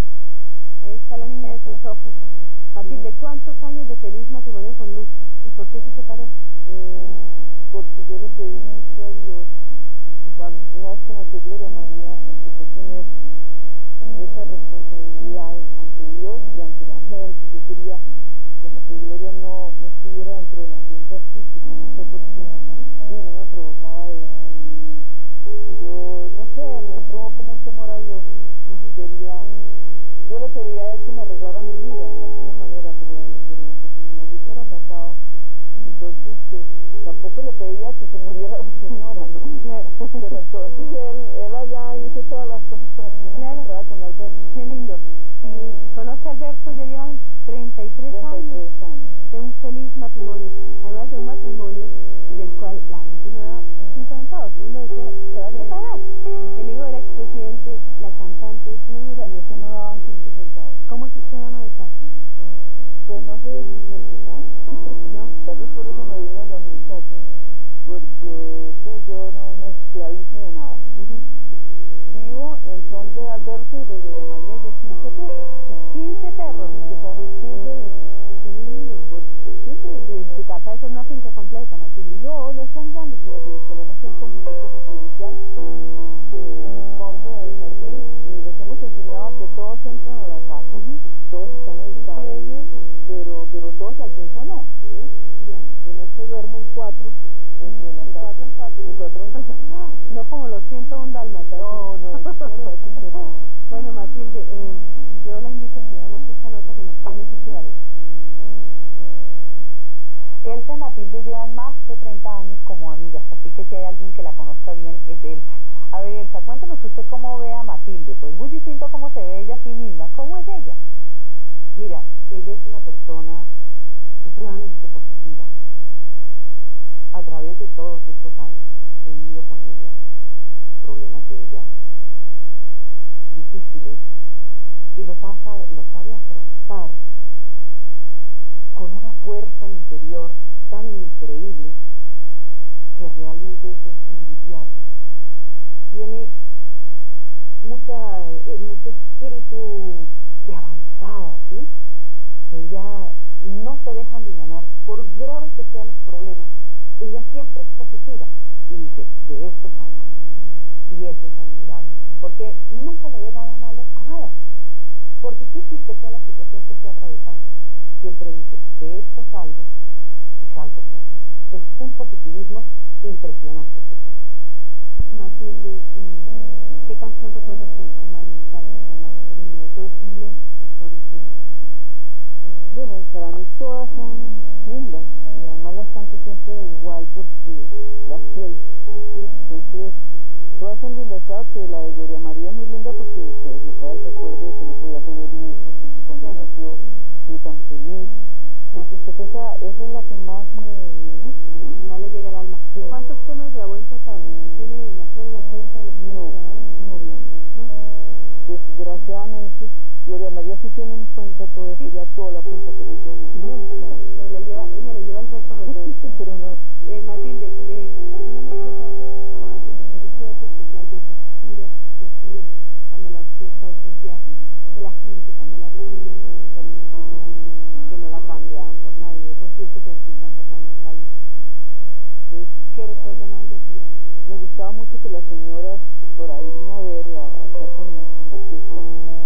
Ahí está la niña de tus ojos. Matilde, ¿cuántos años de feliz matrimonio con Lucho? ¿Y por qué se separó? Eh, porque yo le pedí mucho a Dios, cuando, una vez que nació Gloria María, empecé a tener esa responsabilidad ante Dios y ante la gente. Yo quería como que Gloria no, no estuviera dentro del ambiente artístico, no sé por qué, no tampoco le pedía que se muriera la señora, ¿no? Claro. Pero entonces él, él allá hizo todas las cosas para que yo me Claro. encontrara con Alberto. Qué lindo. Y conoce a Alberto, ya llevan 33, 33 años años. de un feliz matrimonio. Además de un matrimonio del cual la gente no daba cinco centavos. Mundo decía, se va a separar. El hijo del expresidente, la cantante, eso no dura. Y eso no daban cinco centavos. ¿Cómo es usted ama de porque pues yo no me esclavizo de nada. Vivo en son de Alberto y de Gloria María y de 15 perros, 15 perros. y que son los 15 hijos, Qué divino. porque son 15 Y hijos. su casa debe ser una finca completa, Matilde. No, no es tan grande, sino que tenemos un conjuntico residencial eh, en el fondo del jardín y nos hemos enseñado a que todos entran a la casa, todos están Qué educados, belleza. pero, pero todos al tiempo no. ¿ves? Ya. De noche duermen cuatro dentro de la De casa. cuatro en cuatro. De. No como los 101 dálmatas. No, no. Bueno, Matilde, eh, yo la invito a que veamos esta nota que nos tiene Ceci Varela. Elsa y Matilde llevan más de 30 años como amigas, así que si hay alguien que la conozca bien es Elsa. A ver, Elsa, cuéntanos usted cómo ve a Matilde. Pues muy distinto a cómo se ve ella a sí misma. ¿Cómo es ella? Mira, ella es una persona supremamente positiva. A través de todos estos años he vivido con ella problemas de ella difíciles y los, ha los sabe afrontar con una fuerza interior tan increíble que realmente eso es envidiable. Tiene mucha, eh, mucho espíritu de avanzada, ¿sí? Ella no se deja milanar, por grave que sean los problemas, ella siempre es positiva y dice, de esto salgo. Y eso es admirable, porque nunca le ve nada malo a nada. Por difícil que sea la situación que esté atravesando, siempre dice, de esto salgo y algo bien. Es un positivismo impresionante que tiene. Matilde, ¿qué canción recuerda usted con más nostalgia, con más cariño de todas esas inmensas personas? Bueno, para mí todas son lindas y además las canto siempre igual porque las siento. Entonces, todas son lindas. Claro que la de Gloria María es muy linda porque pues, me trae el recuerdo de que no podía tener hijos y que cuando nació estuve tan feliz. Entonces, pues esa, esa es la que más me, me gusta, ¿no? Le llega al alma. Sí. ¿Cuántos temas grabó en total? ¿Tiene la cuenta de los temas No, no, no. Desgraciadamente, Gloria María sí tiene en cuenta todo eso, ya todo la apunta, pero yo no, nunca. Pero le lleva, ella le lleva el récord de todo. pero no. Eh, Matilde, eh, ¿alguna anécdota o algo que recuerde especial de esas giras que hacían cuando la orquesta, esos viajes, de la gente cuando la recibían con los cariños que no la cambiaban por nadie, esas fiestas de aquí San Fernando ¿Qué recuerda más de aquella me gustaba mucho que las señoras, por a irme a